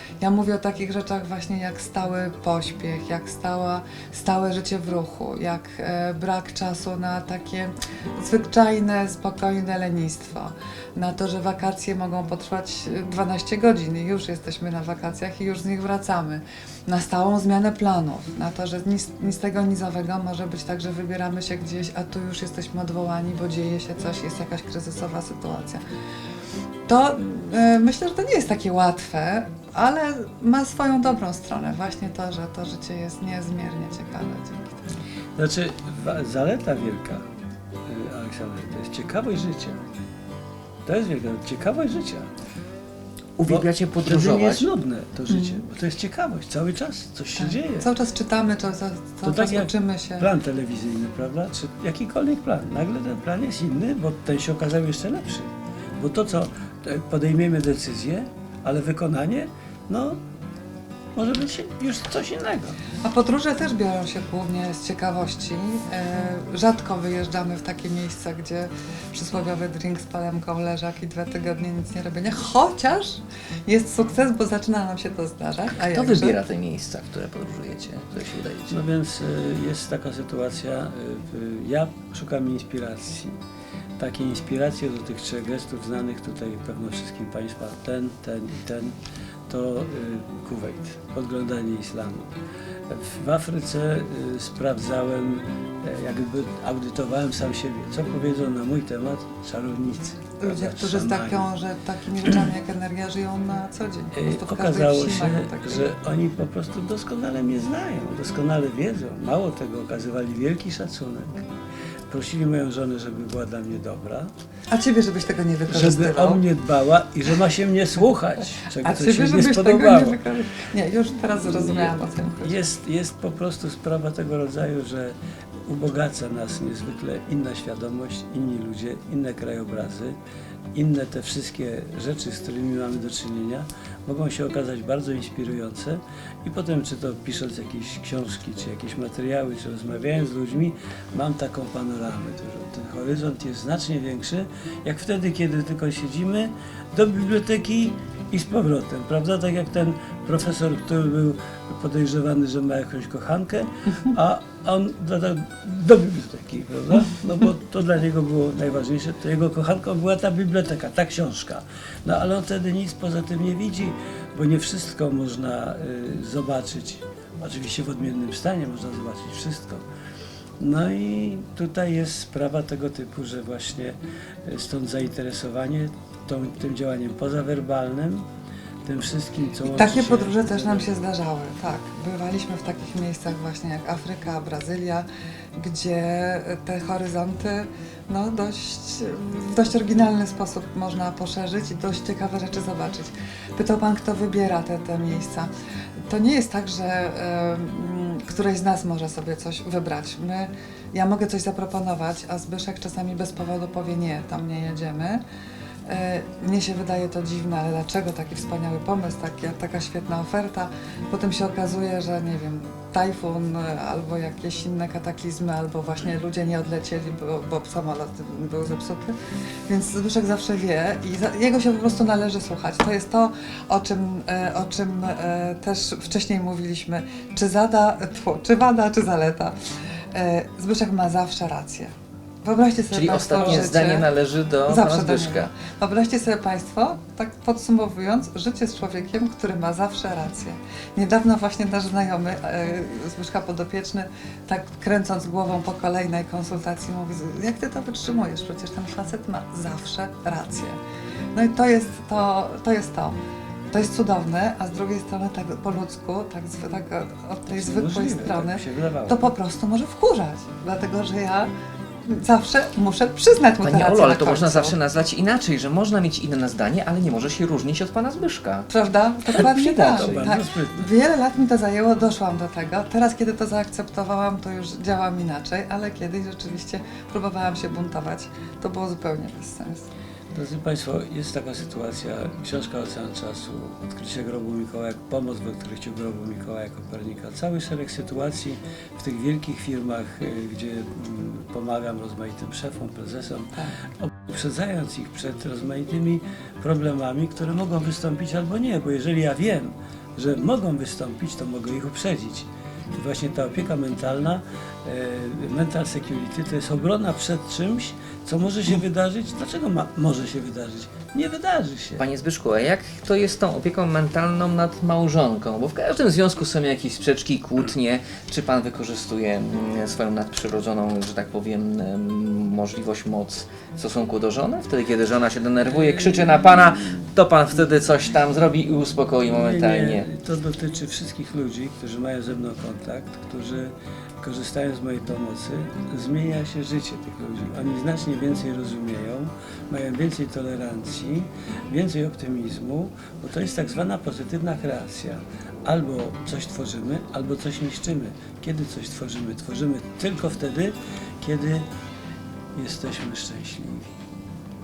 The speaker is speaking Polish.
Ja mówię o takich rzeczach właśnie jak stały pośpiech, jak stała, stałe życie w ruchu, jak e, brak czasu na takie zwyczajne, spokojne lenistwo, na to, że wakacje mogą potrwać e, 12 godzin i już jesteśmy na wakacjach i już z nich wracamy, na stałą zmianę planów, na to, że nic, nic tego nizowego może być tak, że wybieramy się gdzieś, a tu już jesteśmy odwołani, bo dzieje się coś, jest jakaś kryzysowa sytuacja. To e, myślę, że to nie jest takie łatwe, ale ma swoją dobrą stronę. Właśnie to, że to życie jest niezmiernie ciekawe dzięki temu. Znaczy, zaleta wielka y, Aleksandra, to jest ciekawość życia. To jest wielka ciekawość życia. Uwielbiacie Wtedy nie jest podróżować? nudne to życie, Mhm. bo to jest ciekawość. Cały czas coś się Tak. dzieje. Cały czas czytamy, cały, cały, tak czas jak uczymy się. Plan telewizyjny, prawda? Czy jakikolwiek plan. Nagle ten plan jest inny, bo ten się okazał jeszcze lepszy. Bo to, co e, podejmiemy decyzję, ale wykonanie, no, może być już coś innego. A podróże też biorą się głównie z ciekawości. E, rzadko wyjeżdżamy w takie miejsca, gdzie przysłowiowy drink z palemką, leżak i dwa tygodnie nic nie robienia. Chociaż jest sukces, bo zaczyna nam się to zdarzać. A Kto jakże? wybiera te miejsca, w które podróżujecie, w które się udajecie? No więc y, jest taka sytuacja, y, y, ja szukam inspiracji. Takiej inspiracji od tych trzech gestów znanych tutaj pewno wszystkim Państwa, ten, ten i ten, to y, Kuwait, podglądanie islamu. W, Afryce y, sprawdzałem, e, jakby audytowałem sam siebie, co powiedzą na mój temat czarownicy. Ludzie, którzy z taką, że takimi rzeczami jak energia żyją na co dzień. Każdej Okazało się, że oni po prostu doskonale mnie znają, doskonale wiedzą. Mało tego, okazywali wielki szacunek. Prosili moją żonę, żeby była dla mnie dobra, A ciebie, żebyś tego nie żeby wykorzystywał. o mnie dbała i że ma się mnie słuchać, czego A coś ciebie, się nie żebyś tego spodobało. nie wykorzystywał. Nie, już teraz zrozumiałam o tym. chodzi. Jest, jest po prostu sprawa tego rodzaju, że ubogaca nas niezwykle inna świadomość, inni ludzie, inne krajobrazy, inne te wszystkie rzeczy, z którymi mamy do czynienia, mogą się okazać bardzo inspirujące. I potem, czy to pisząc jakieś książki, czy jakieś materiały, czy rozmawiając z ludźmi, mam taką panoramę, że ten horyzont jest znacznie większy, jak wtedy, kiedy tylko siedzimy do biblioteki i z powrotem, prawda? Tak jak ten profesor, który był podejrzewany, że ma jakąś kochankę, a on do, biblioteki, prawda? No bo to dla niego było najważniejsze, to jego kochanką była ta biblioteka, ta książka. No ale on wtedy nic poza tym nie widzi, bo nie wszystko można y, zobaczyć. Oczywiście w odmiennym stanie można zobaczyć wszystko. No i tutaj jest sprawa tego typu, że właśnie y, stąd zainteresowanie tą, tym działaniem pozawerbalnym, tym wszystkim, co łączy Takie się podróże też nam się zdarzały, tak. Bywaliśmy w takich miejscach właśnie jak Afryka, Brazylia, gdzie te horyzonty no, dość, w dość oryginalny sposób można poszerzyć i dość ciekawe rzeczy zobaczyć. Pytał Pan, kto wybiera te, te miejsca. To nie jest tak, że em, któreś z nas może sobie coś wybrać. My, ja mogę coś zaproponować, a Zbyszek czasami bez powodu powie nie, tam nie jedziemy. E, Mnie się wydaje to dziwne, ale dlaczego taki wspaniały pomysł, taka, taka świetna oferta? Potem się okazuje, że nie wiem, tajfun albo jakieś inne kataklizmy, albo właśnie ludzie nie odlecieli, bo, bo samolot był zepsuty. Więc Zbyszek zawsze wie i za, jego się po prostu należy słuchać. To jest to, o czym, e, o czym e, też wcześniej mówiliśmy. Czy zada, tfu, czy wada, czy zaleta. E, Zbyszek ma zawsze rację. Wyobraźcie sobie Czyli Państwo ostatnie życie- zdanie należy do Zawsze pana do Zbyszka. Wyobraźcie sobie Państwo, tak podsumowując, życie z człowiekiem, który ma zawsze rację. Niedawno właśnie nasz znajomy, e, Zbyszka Podopieczny, tak kręcąc głową po kolejnej konsultacji mówi, jak Ty to wytrzymujesz? Przecież ten facet ma zawsze rację. No i to jest to, to jest to. To jest cudowne, a z drugiej strony tak po ludzku, tak, tak od tej zwykłej strony, Tak to po prostu może wkurzać, dlatego że ja zawsze muszę przyznać mu tę Pani rację Olo, ale na to można zawsze nazwać inaczej, że można mieć inne zdanie, ale nie może się różnić od pana Zbyszka. Prawda? Dokładnie tak. Bardzo tak. Wiele lat mi to zajęło, doszłam do tego. Teraz, kiedy to zaakceptowałam, to już działam inaczej, ale kiedyś rzeczywiście próbowałam się buntować. To było zupełnie bez sensu. Drodzy Państwo, jest taka sytuacja, książka Ocean Czasu, odkrycie grobu Mikołaja, pomoc w odkryciu grobu Mikołaja Kopernika, cały szereg sytuacji w tych wielkich firmach, y, gdzie mm, pomagam rozmaitym szefom, prezesom, Tak. uprzedzając ich przed rozmaitymi problemami, które mogą wystąpić albo nie, bo jeżeli ja wiem, że mogą wystąpić, to mogę ich uprzedzić. Właśnie ta opieka mentalna, e, mental security, to jest obrona przed czymś, co może się wydarzyć. Dlaczego ma, może się wydarzyć? Nie wydarzy się. Panie Zbyszku, a jak to jest tą opieką mentalną nad małżonką? Bo w każdym związku są jakieś sprzeczki, kłótnie. Czy pan wykorzystuje mm, swoją nadprzyrodzoną, że tak powiem, em, możliwość, moc w stosunku do żony? Wtedy, kiedy żona się denerwuje, krzyczy na pana, to pan wtedy coś tam zrobi i uspokoi momentalnie. Nie, nie, to dotyczy wszystkich ludzi, którzy mają ze mną kontakt, którzy korzystają z mojej pomocy. Zmienia się życie tych ludzi. Oni znacznie więcej rozumieją, mają więcej tolerancji, więcej optymizmu, bo to jest tak zwana pozytywna kreacja. Albo coś tworzymy, albo coś niszczymy. Kiedy coś tworzymy? Tworzymy tylko wtedy, kiedy jesteśmy szczęśliwi.